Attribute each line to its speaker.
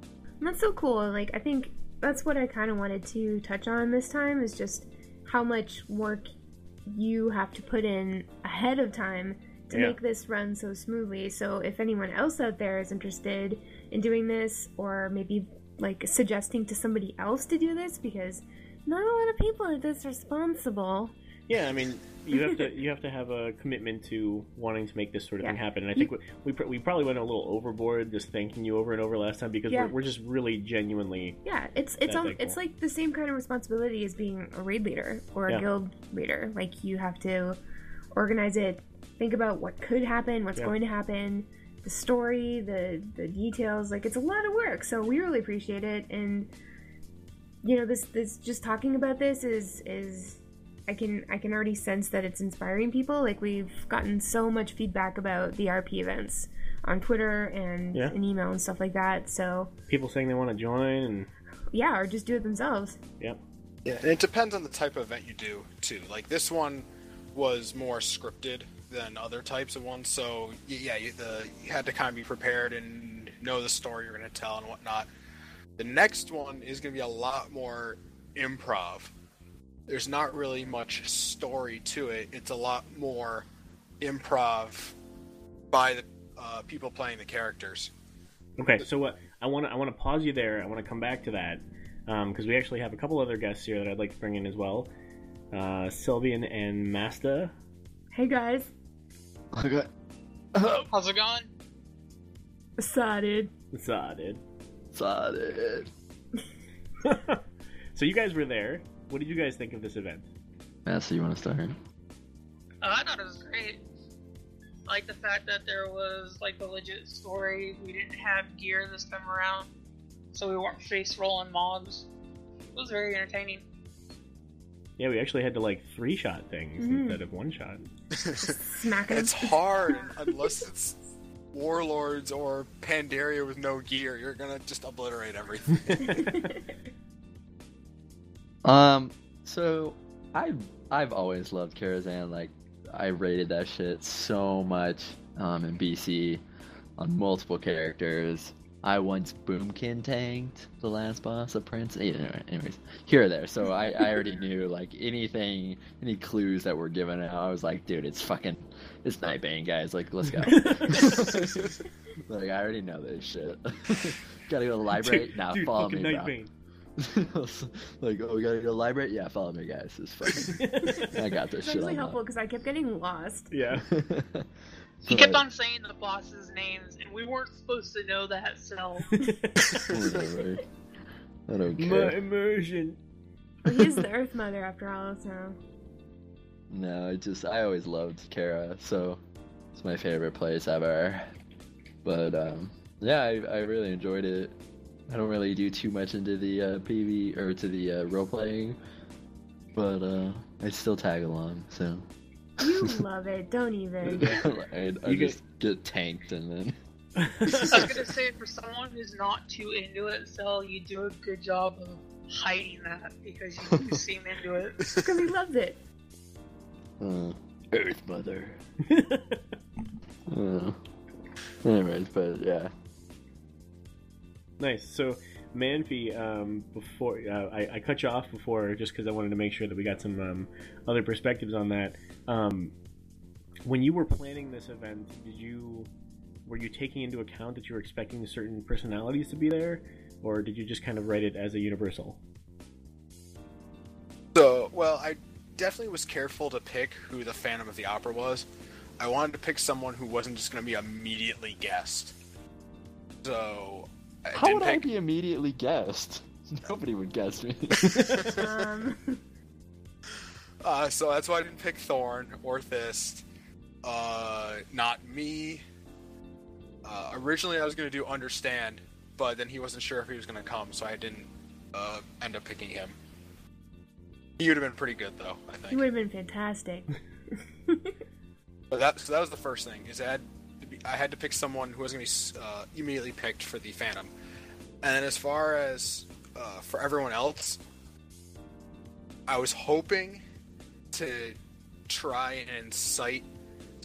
Speaker 1: And that's so cool. Like I think that's what I kind of wanted to touch on this time is just how much work you have to put in ahead of time to
Speaker 2: Yeah.
Speaker 1: make this run so smoothly. So if anyone else out there is interested in doing this or maybe like suggesting to somebody else to do this because not a lot of people are this responsible.
Speaker 2: Yeah, I mean, you have to you have to have a commitment to wanting to make this sort of thing
Speaker 1: Yeah.
Speaker 2: happen. And I think we we, pr- we probably went a little overboard just thanking you over and over last time because
Speaker 1: Yeah.
Speaker 2: we're, we're just really genuinely
Speaker 1: Yeah, it's it's
Speaker 2: That's
Speaker 1: um,
Speaker 2: like
Speaker 1: it's
Speaker 2: cool.
Speaker 1: like the same kind of responsibility as being a raid leader or a
Speaker 2: Yeah.
Speaker 1: guild leader. Like you have to organize it, think about what could happen, what's
Speaker 2: Yeah.
Speaker 1: going to happen, the story, the the details. Like it's a lot of work, so we really appreciate it. And you know, this this just talking about this is is I can I can already sense that it's inspiring people. Like we've gotten so much feedback about the RP events on Twitter and
Speaker 2: Yeah.
Speaker 1: and email and stuff like that. So
Speaker 2: people saying they want to join and
Speaker 1: yeah, or just do it themselves.
Speaker 2: yeah.
Speaker 3: Yeah, and it depends on the type of event you do too. Like this one was more scripted than other types of ones, so y- yeah, you, the, you had to kind of be prepared and know the story you're going to tell and whatnot. The next one is going to be a lot more improv. There's not really much story to it. It's a lot more improv by the uh, people playing the characters.
Speaker 2: Okay, so what I want to I want to pause you there. I want to come back to that because we actually have a couple other guests here that I'd like to bring in as well. Uh, Sylvian and Masta.
Speaker 1: Hey guys,
Speaker 4: Okay.
Speaker 5: Hello, how's it going?
Speaker 1: excited.
Speaker 2: What's up, dude?
Speaker 4: Excited.
Speaker 2: so you guys were there. What did you guys think of this event?
Speaker 4: Master, you want to start?
Speaker 5: Uh, I thought it was great. I like the fact that there was like the legit story. We didn't have gear this time around, so we weren't face rolling mobs. It was very entertaining.
Speaker 2: Yeah, we actually had to like three shot things
Speaker 1: Mhm.
Speaker 2: instead of one shot.
Speaker 1: Smacking
Speaker 3: It's hard unless it's warlords or Pandaria with no gear. You're gonna just obliterate everything.
Speaker 4: Um, so I've I've always loved Karazhan. Like I rated that shit so much um, in BC on multiple characters. I once Boomkin tanked the last boss of Prince. eh, anyway- Anyways, here or there. So I, I already knew like anything, any clues that were given out. I was like, dude, it's fucking, it's Nightbane, guys. Like, let's go. like I already know this shit. Gotta go to the library.
Speaker 2: Dude,
Speaker 4: now
Speaker 2: dude,
Speaker 4: follow
Speaker 2: fucking
Speaker 4: me, bro.
Speaker 2: Nightbane.
Speaker 4: like, oh, we gotta go to the library? Yeah, follow me, guys. It's fucking. I got this
Speaker 1: It's
Speaker 4: shit.
Speaker 1: actually
Speaker 4: on
Speaker 1: helpful because I kept getting lost.
Speaker 2: yeah.
Speaker 4: that.
Speaker 5: He kept on saying the bosses' names, and we weren't supposed to know that. So
Speaker 4: Whatever. I don't
Speaker 2: My
Speaker 4: care.
Speaker 2: immersion.
Speaker 1: But He's the Earth Mother after all, so
Speaker 4: No, I just I always loved Kara, so it's my favorite place ever. But um, yeah, I, I really enjoyed it. I don't really do too much into the uh, PV or to the uh, role playing, but uh, I still tag along. So
Speaker 1: you love it. Don't even.
Speaker 4: I, I
Speaker 2: You get-
Speaker 4: just get tanked and then.
Speaker 5: I was gonna say for someone who's not too into it, Cell, you do a good job of hiding that because you do seem into it.
Speaker 1: Because he loves it.
Speaker 4: Uh, Earth Mother. Uh, anyways, but yeah.
Speaker 2: nice. So, Manfi, um, before uh, I, I cut you off before, just because I wanted to make sure that we got some um, other perspectives on that. Um, when you were planning this event, did you were you taking into account that you were expecting certain personalities to be there, or did you just kind of write it as a universal?
Speaker 3: so, well, I definitely was careful to pick who the Phantom of the Opera was. I wanted to pick someone who wasn't just going to be immediately guessed. So I
Speaker 4: How
Speaker 3: didn't
Speaker 4: would I
Speaker 3: pick.
Speaker 4: be immediately guessed? Nobody would guess me.
Speaker 1: Um,
Speaker 3: Uh, so that's why I didn't pick Thorn or Thist. Uh, not me. Uh, originally, I was going to do Understand, but then he wasn't sure if he was going to come, so I didn't uh, end up picking him. He would have been pretty good, though, I
Speaker 1: he
Speaker 3: think.
Speaker 1: would have been fantastic.
Speaker 3: But that, so that was the first thing, is I had to, be, I had to pick someone who wasn't going to be uh, immediately picked for the Phantom. And then as far as uh, for everyone else, I was hoping to try and incite